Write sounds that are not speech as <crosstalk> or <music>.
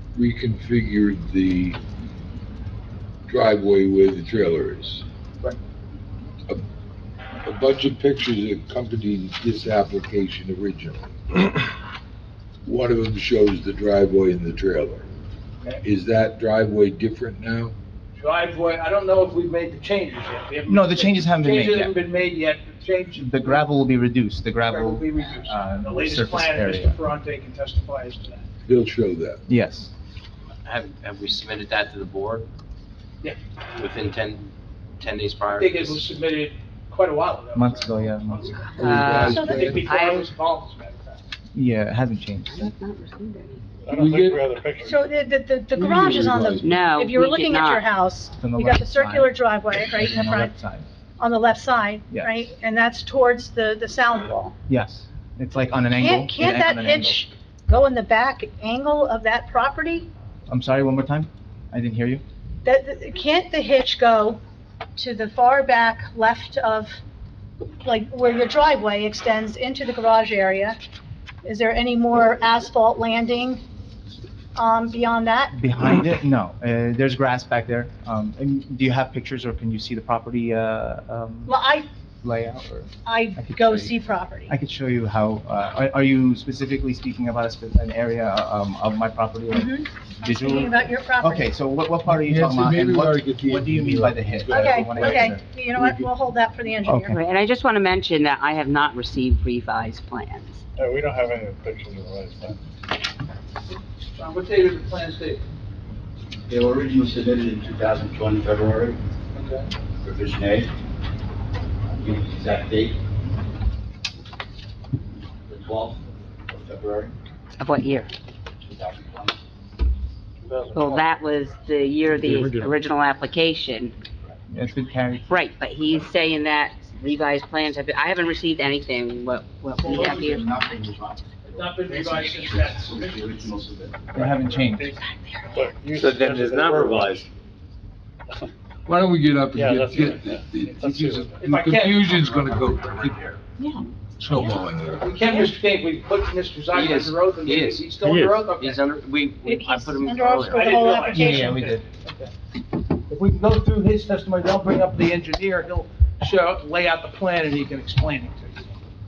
reconfigured the driveway where the trailer is. Right. A a bunch of pictures accompanied this application <clears throat> originally. One of them shows the driveway and the trailer. Okay. Is that driveway different now? Driveway, I don't know if we've made the changes yet. We haven't- No, the changes haven't been made Changes yet. haven't been made yet. The change. The gravel will be reduced, the Gravel will gravel, be reduced. uh, The latest surface plan, area. Mr. Ferrante can testify as to that. He'll show that. yes. Have, have we submitted that to the board? Yeah. Within 10, 10 days I prior? think it was submitted quite a while ago. Months ago, yeah, months ago. A Uh, revised Uh, I think plan? before I was involved, as a matter of fact. Yeah, it hasn't changed. I've not received any. I We don't think get- we have the picture. So the, the, the- the We need garage to is on revise. the, No, if you were we did looking at your not. house, It's on the you got the left side. circular driveway, right, in the On front, left side. on the left side, Yes. right? And that's towards the, the sound wall. Yes, it's like on an angle. Can't, can't an- on that an angle. pitch go in the back angle of that property? I'm sorry, one more time? I didn't hear you. That, that- can't the hitch go to the far back left of, like, where your driveway extends into the garage area? Is there any more asphalt landing, um, beyond that? Behind it, no, uh, there's grass back there. Um, and do you have pictures or can you see the property, uh, um, Well, I, layout or? I I could go show you. see property. I could show you how, uh, are, are you specifically speaking about a spe- an area, um, of my property or Mhm. I'm visual? speaking about your property. Okay, so what, what part are you Nancy, talking about? maybe And we ought what, to get the what do you mean by the hit? engineer Okay, I wanna make okay, sure. you know what, we'll hold that for the Okay. engineer. Right, And I just want to mention that I have not received revised plans. No, we don't have any pictures of the last time. John, what date are the plans date? They were originally submitted in 2020, February, Okay. revision A. Give you the exact date. The 12th of February, Of what year? 2020. Well, that was the year of the original application. It's been carried, Right, but he's saying that revised plans have, been- I haven't received anything, what, what we have here. Nothing revised. Not been revised since that Since the submission. original submission. they haven't changed. Look, you said it's they not were- revised. Why don't we get up Yeah, and get, let's do it, get, yeah. the- Let's do because it. If I the can- confusion's gonna go Yeah. snowballing there. We can't mistake, we put Mr. He Zucker is. in the road, and He he's is. still in He the is. road, okay. He's under, we, we- I He's put him under our scope, earlier. the didn't whole realize. Yeah, application. yeah, we did. If we go through his testimony, they'll bring up the engineer, he'll show, lay out the plan, and he can explain it to you.